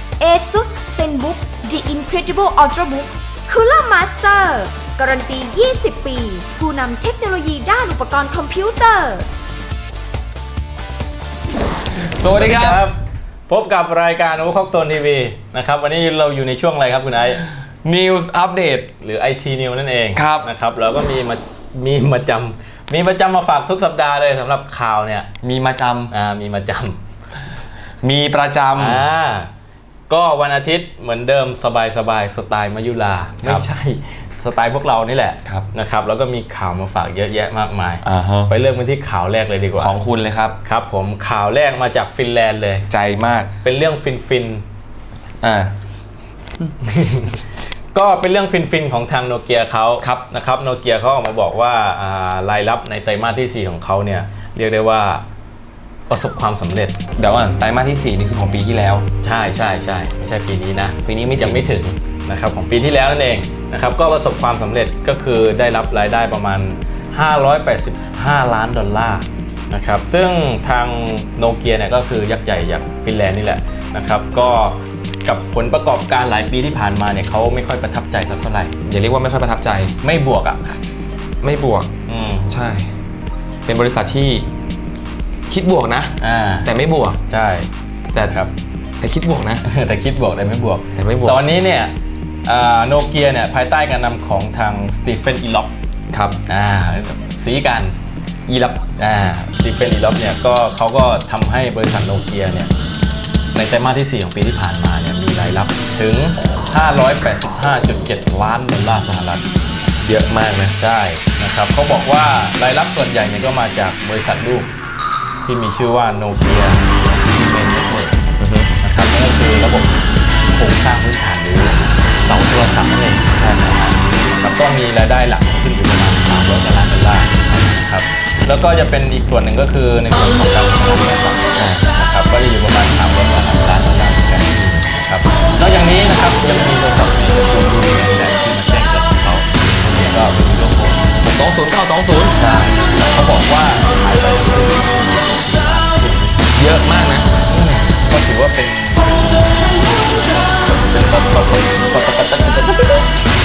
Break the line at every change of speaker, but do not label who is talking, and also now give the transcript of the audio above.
ASUS ZenBook The Incredible Ultrabook Cooler Master การันตี 20 ปี ผู้นำเทคโนโลยีด้านอุปกรณ์คอมพิวเตอร์
สวัสดีครับ
พบกับรายการโอเวอร์คอกโซนทีวีนะครับ วันนี้เราอยู่ในช่วงอะไรครับคุณไอซ์
News Update
หรือ IT New นั่นเอง
ครับ
นะครับเราก็มีมามีมาจำมีประจำมาฝากทุกสัปดาห์เลยสำหรับข่าวเนี่ย
มีมาจ
อ่ามีมาจำ
มีประจำ
อ่าก็วันอาทิตย์เหมือนเดิมสบายสบายๆสไตล์มายุลา
ครั
ไม่
บ
ใช่ สไตล์พวกเรานี่แหละ
ครับ
นะครับ แล้วก็มีข่าวมาฝากเยอะแยะมากมายำ
อ่าฮะ
ไปเริ่มกันที่ข่าวแรกเลยดีกว่า
ของคุณเลยครับ
ครับ ผมข่าวแรกมาจากฟินแลนด์เลย
ใจมาก
เป็นเรื่องฟินฟินๆ
อ่า
ก็เป็นเรื่องฟินๆของทางโนเกียเขา
ครับ
นะครับโนเกียเขาออกมาบอกว่าอ่ารายรับในไตรมาสที่ 4 ของเขาเนี่ย เรียกได้ว่าประสบความสำเร็จ
เดี๋ยวก่อนไตรมาสที่ 4 นี่คือของปีที่แล้ว
ใช่ใช่ใช่ไม่ใช่ปีนี้นะ
ปีนี้ไม่ถึง
ยังไม่ถึง นะครับของปีที่แล้วนั่นเองนะครับก็ประสบความสำเร็จก็คือได้รับรายได้ประมาณ 585 ล้านดอลลาร์นะครับซึ่งทางโนเกียเนี่ยก็คือยักษ์ใหญ่อย่างฟินแลนด์นี่แหละนะครับก็กับผลประกอบการหลายปีที่ผ่านมาเนี่ยเขาไม่ค่อยประทับใจสักเท่าไหร่
อย่าเรียกว่าไม่ค่อยประทับใจ
ไม่บวกอะ
ไม่บวก
อืม
ใช่ เป็นบริษัทที่คิดบวกนะ
อ่า
แต่ไม่บวก
ใช่
แต่
ครับ
แต่คิดบวกนะ
แต่คิดบวกแต่ไม่บวก
แต่ไม่บวก
ตอนนี้เนี่ย โนเกียเนี่ยภายใต้การนำของทางสตีเฟนอีล็อก
ครับ
อ่าสีกัน
อีลับ
อ่าสตีเฟนอีล็อกเนี่ยก็เขาก็ทำให้บริษัทโนเกียเนี่ยในไตรมาสที่ 4 ของปีที่ผ่านมาเนี่ยมีรายรับถึง 585.7 ล้านดอลลาร์สหรัฐ
เยอะมากนะ
ใช่นะครับเขาบอกว่ารายรับส่วนใหญ่เนี่ยก็มาจากบริษัทลูกที่มีชื่อว่าโนเกียซีเมนเน็ตเวิร์
อือฮึ
นะครับนั่นก็คือระบบโครงสร้างพื้นฐานหรือ เสาโทรศัพท์นั่นเองใช่ไหมครับก็มีรายได้หลักขึ้นอยู่ประมาณ300กว่าล้านดอลลาร์นครับแล้วก็จะเป็นอีกส่วนหนึ่งก็คือในส่วนของการพัฒนารนะครับก็จะอยู่ประมาณ300กว่าล้านดอลลาร์เหมือนกันครับนอกจากนี้นะครับยังมีโทรศัพท์ในตระกูลดูเนีแลที่มาแจ้งเกิดของเขาเนี่ยก็เป็นวิดีโอโฟน
สองศูนย์เก้าสองศูนย์
ใช่เขาบอกว่าขายไป
เยอะมากนะ